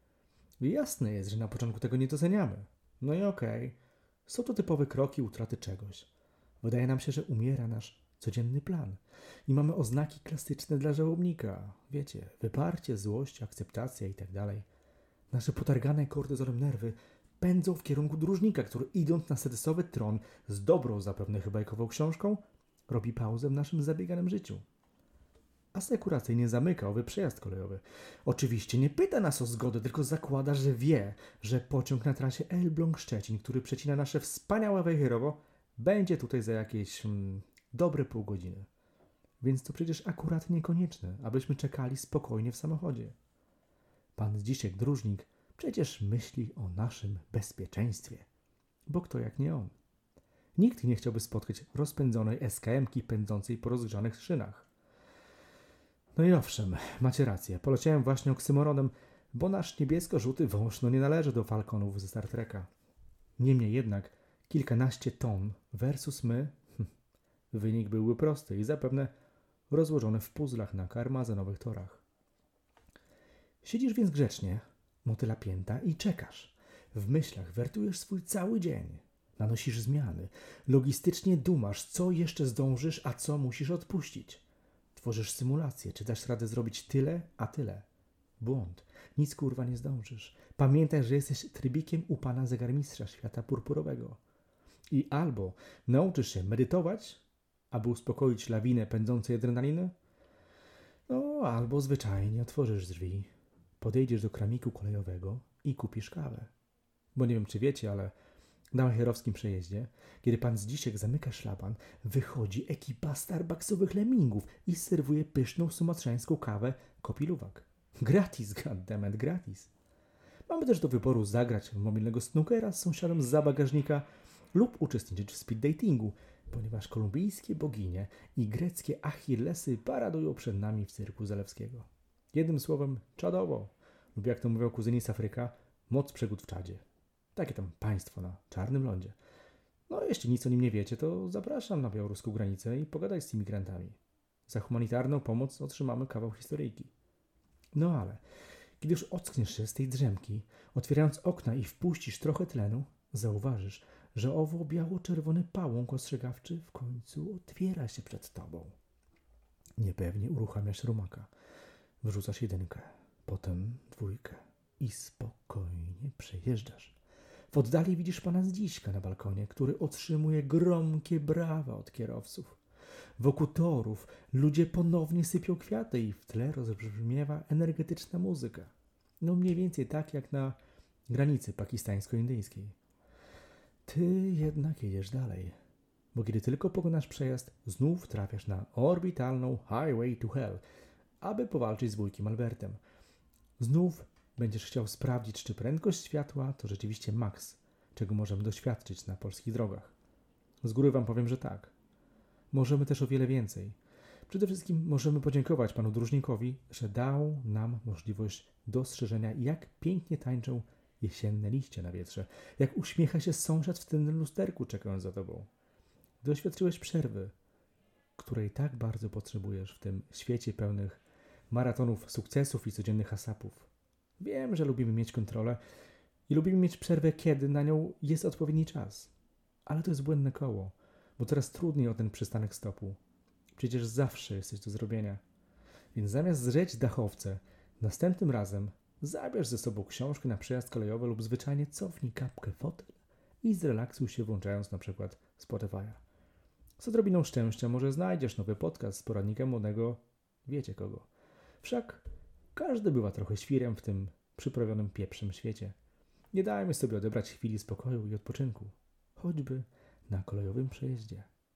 Jasne jest, że na początku tego nie doceniamy. No i okej, są to typowe kroki utraty czegoś. Wydaje nam się, że umiera nasz codzienny plan i mamy oznaki klasyczne dla żałobnika. Wiecie, wyparcie, złość, akceptacja i tak dalej. Nasze potargane kortyzolem nerwy pędzą w kierunku dróżnika, który idąc na sedesowy tron z dobrą zapewne chyba książką, robi pauzę w naszym zabieganym życiu. Asekuracyjnie zamyka owy przejazd kolejowy. Oczywiście nie pyta nas o zgodę, tylko zakłada, że wie, że pociąg na trasie Elbląg-Szczecin, który przecina nasze wspaniałe Wejherowo, będzie tutaj za jakieś mm, dobre pół godziny. Więc to przecież akurat niekonieczne, abyśmy czekali spokojnie w samochodzie. Pan Zdzisiek Dróżnik przecież myśli o naszym bezpieczeństwie. Bo kto jak nie on? Nikt nie chciałby spotkać rozpędzonej SKM-ki pędzącej po rozgrzanych szynach. No i owszem, macie rację. Poleciałem właśnie oksymoronem, bo nasz niebiesko-żółty wąż no nie należy do falconów ze Star Treka. Niemniej jednak kilkanaście ton versus my, hm, wynik byłby prosty i zapewne rozłożony w puzzlach na karmazenowych torach. Siedzisz więc grzecznie, motyla pięta i czekasz. W myślach wertujesz swój cały dzień. Nanosisz zmiany. Logistycznie dumasz, co jeszcze zdążysz, a co musisz odpuścić. Tworzysz symulację, czy dasz radę zrobić tyle, a tyle. Błąd. Nic kurwa nie zdążysz. Pamiętaj, że jesteś trybikiem u pana zegarmistrza świata purpurowego. I albo nauczysz się medytować, aby uspokoić lawinę pędzącej adrenaliny, no albo zwyczajnie otworzysz drzwi, podejdziesz do kramiku kolejowego i kupisz kawę. Bo nie wiem, czy wiecie, ale na Majcherowskim przejeździe, kiedy pan Zdzisiek zamyka szlaban, wychodzi ekipa starbucksowych lemmingów i serwuje pyszną sumatrzańską kawę kopiluwak. Gratis, goddammit, gratis. Mamy też do wyboru zagrać w mobilnego snookera z sąsiadem z bagażnika lub uczestniczyć w speed datingu, ponieważ kolumbijskie boginie i greckie Achillesy paradują przed nami w cyrku Zalewskiego. Jednym słowem, czadowo, lub jak to mówią kuzyni z Afryka, moc przegód w czadzie. Takie tam państwo na czarnym lądzie. No, jeśli nic o nim nie wiecie, to zapraszam na białoruską granicę i pogadaj z imigrantami. Za humanitarną pomoc otrzymamy kawał historyjki. No ale, kiedy już ockniesz się z tej drzemki, otwierając okna i wpuścisz trochę tlenu, zauważysz, że owo biało-czerwony pałąk ostrzegawczy w końcu otwiera się przed tobą. Niepewnie uruchamiasz rumaka. Wrzucasz jedynkę, potem dwójkę i spokojnie przejeżdżasz. W oddali widzisz pana Zdziśka na balkonie, który otrzymuje gromkie brawa od kierowców. Wokół torów ludzie ponownie sypią kwiaty i w tle rozbrzmiewa energetyczna muzyka. No mniej więcej tak jak na granicy pakistańsko-indyjskiej. Ty jednak jedziesz dalej, bo kiedy tylko pokonasz przejazd, znów trafiasz na orbitalną Highway to Hell, aby powalczyć z wujkiem Albertem. Znów będziesz chciał sprawdzić, czy prędkość światła to rzeczywiście maks, czego możemy doświadczyć na polskich drogach. Z góry wam powiem, że tak. Możemy też o wiele więcej. Przede wszystkim możemy podziękować panu dróżnikowi, że dał nam możliwość dostrzeżenia, jak pięknie tańczą jesienne liście na wietrze, jak uśmiecha się sąsiad w tym lusterku, czekając za tobą. Doświadczyłeś przerwy, której tak bardzo potrzebujesz w tym świecie pełnych maratonów sukcesów i codziennych asapów. Wiem, że lubimy mieć kontrolę i lubimy mieć przerwę, kiedy na nią jest odpowiedni czas. Ale to jest błędne koło, bo coraz trudniej o ten przystanek stopu. Przecież zawsze jest coś do zrobienia. Więc zamiast zrzeć dachowce, następnym razem zabierz ze sobą książkę na przejazd kolejowy lub zwyczajnie cofnij kapkę fotel i zrelaksuj się włączając na przykład Spotify'a. Z odrobiną szczęścia może znajdziesz nowy podcast z poradnikiem młodego wiecie kogo. Wszak każdy bywa trochę świrem w tym przyprawionym pieprzem świecie. Nie dajmy sobie odebrać chwili spokoju i odpoczynku, choćby na kolejowym przejeździe.